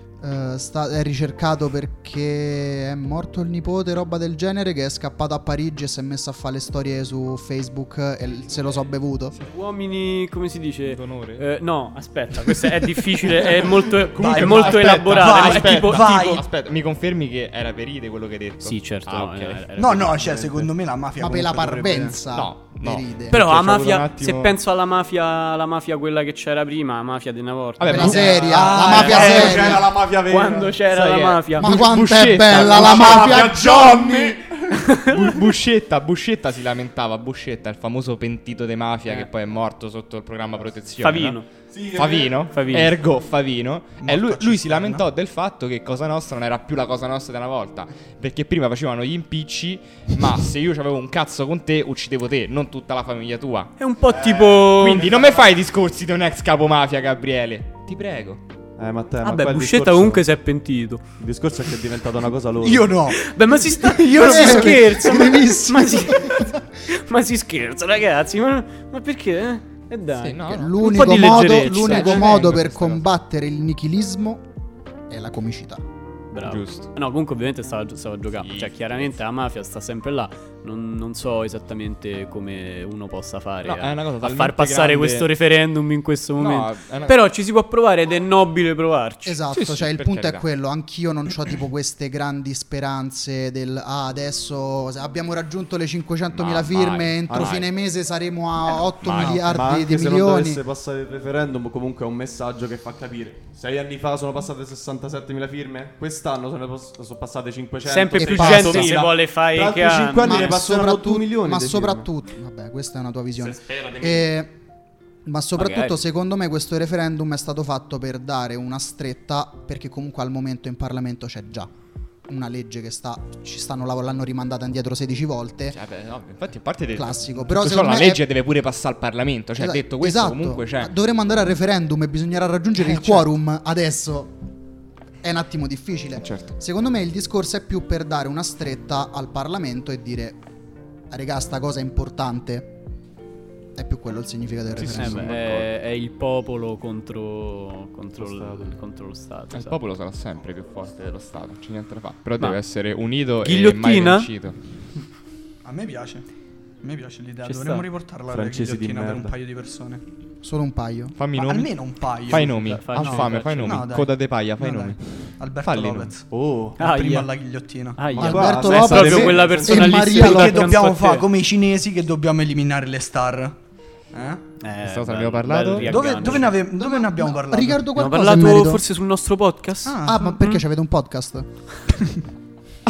eh, sta- è ricercato perché è morto il nipote, roba del genere. Che è scappato a Parigi e si è messo a fare le storie su Facebook. E l- se lo so bevuto. uomini, come si dice? D'onore? Eh, no, aspetta, questo è difficile, è molto, Comunque, è ma molto aspetta, elaborato. vai, è aspetta, tipo, vai. tipo- Aspetta, mi confermi che era perite quello che hai detto? Sì, certo. Ah, no, ok. era- era- No, no, cioè, secondo me la mafia. Ma per la comunque dovrebbe- parvenza. No, no. Deride. Perché c'è Però la voluto un mafia, se attimo- penso alla mafia, alla mafia quella che c'era prima, la mafia di una volta. Vabbè, Quella ma- seria, la Ah, mafia eh, seria. C'era cioè, la mafia vera. Quando c'era Sai la che- mafia. Ma quanto è Buscetta, bella la mafia, Johnny! Bu- Buscetta, Buscetta si lamentava. Buscetta, il famoso pentito de mafia Eh. che poi è morto sotto il programma protezione. Favino. eh. no? Favino, Favino. ergo Favino. E lui, a lui si Cisterna. lamentò del fatto che Cosa Nostra non era più la Cosa Nostra della volta. Perché prima facevano gli impicci, ma se io avevo un cazzo con te, uccidevo te, non tutta la famiglia tua. È un po' tipo. Quindi non mi fai i discorsi di un ex capo mafia, Gabriele. Ti prego. Eh, Matteo, ma Vabbè, quel Buscetta discorso- comunque si è pentito. Il discorso è che è diventata una cosa loro. Io no. Beh, ma si sta. Io si scherza. Ma, ma si... ma si scherza, ragazzi. Ma, ma perché? eh? E dai. Sì, no, Che no. L'unico di modo, leggerezza, cioè, l'unico eh, modo vengo per questa cosa. combattere il nichilismo è la comicità. Bravo. Giusto. No, comunque, ovviamente stava, gio- stava giocando. Sì. Cioè, chiaramente la mafia sta sempre là. Non, non so esattamente come uno possa fare No, a, è una cosa a talmente far passare grande- questo referendum in questo momento. è una- Però ci si può provare ed è nobile provarci. Esatto, Sì, sì, cioè il per punto è carità. quello, anch'io non ho tipo queste grandi speranze del ah, adesso abbiamo raggiunto le 500.0ila Ma firme, mai, entro mai. fine mese saremo a 8 mai. miliardi Ma anche di se non milioni. dovesse passare il referendum, comunque è un messaggio che fa capire. Sei anni fa sono passate 67.000 firme, quest'anno sono, pos- sono passate Cioè, 500. Sempre più 600.000. gente se vuole fare Tra i l'altro cani. cinque anni Ma ne passeranno 2 milioni. ma di soprattutto, vabbè, questa è una tua visione. spera di Eh, ma soprattutto, Magari. secondo me, questo referendum è stato fatto per dare una stretta, perché comunque al momento in Parlamento c'è già una legge che sta, ci stanno lav- l'hanno rimandata indietro 16 volte. Cioè, beh, no, infatti, a parte del Classico, Però però Tutto ciò, secondo la me legge è- deve pure passare al Parlamento. Cioè, Esa- detto questo, esatto. comunque cioè, Eh, certo. c'è. Dovremmo andare al referendum e bisognerà raggiungere il quorum adesso. È un attimo difficile. certo. Secondo me il discorso è più per dare una stretta al Parlamento e dire regà sta cosa è importante. È più quello il significato del Eh, referendum. beh, è, è il popolo contro, contro, Lo lo, Stato. contro lo Stato. Il esatto. popolo sarà sempre più forte dello Stato, non c'è niente da fare. Però Ma- deve essere unito e Ghigliottina? mai vincito. A me piace. A me piace l'idea. Ci Dovremmo sta. riportarla alla Francesi di ghigliottina per un merda. paio di persone. Solo un paio. Fammi i Ma nomi. almeno un paio. Fai i nomi. Fa- fa- ha no, fame, fai i faccio- nomi. No, dai. Coda de paia, fai i No, dai. nomi. Alberto Falli i nomi. Lopez. Oh. Ah, prima yeah. alla ghigliottina. Ah, Ma yeah. guarda, Alberto sei Lopez proprio e- quella e persona lì Maria seduta Lo- Perché accanto a dobbiamo te. fare come i cinesi che dobbiamo eliminare le star? Eh? Eh, Questa cosa bel- abbiamo parlato? bel Dove, riaggancio. dove ne, ave- dove ne abbiamo parlato? Riccardo Abbiamo qualcosa in parlato merito? forse Mm. sul nostro podcast? Ah. Ah, ma perché c'avete un podcast?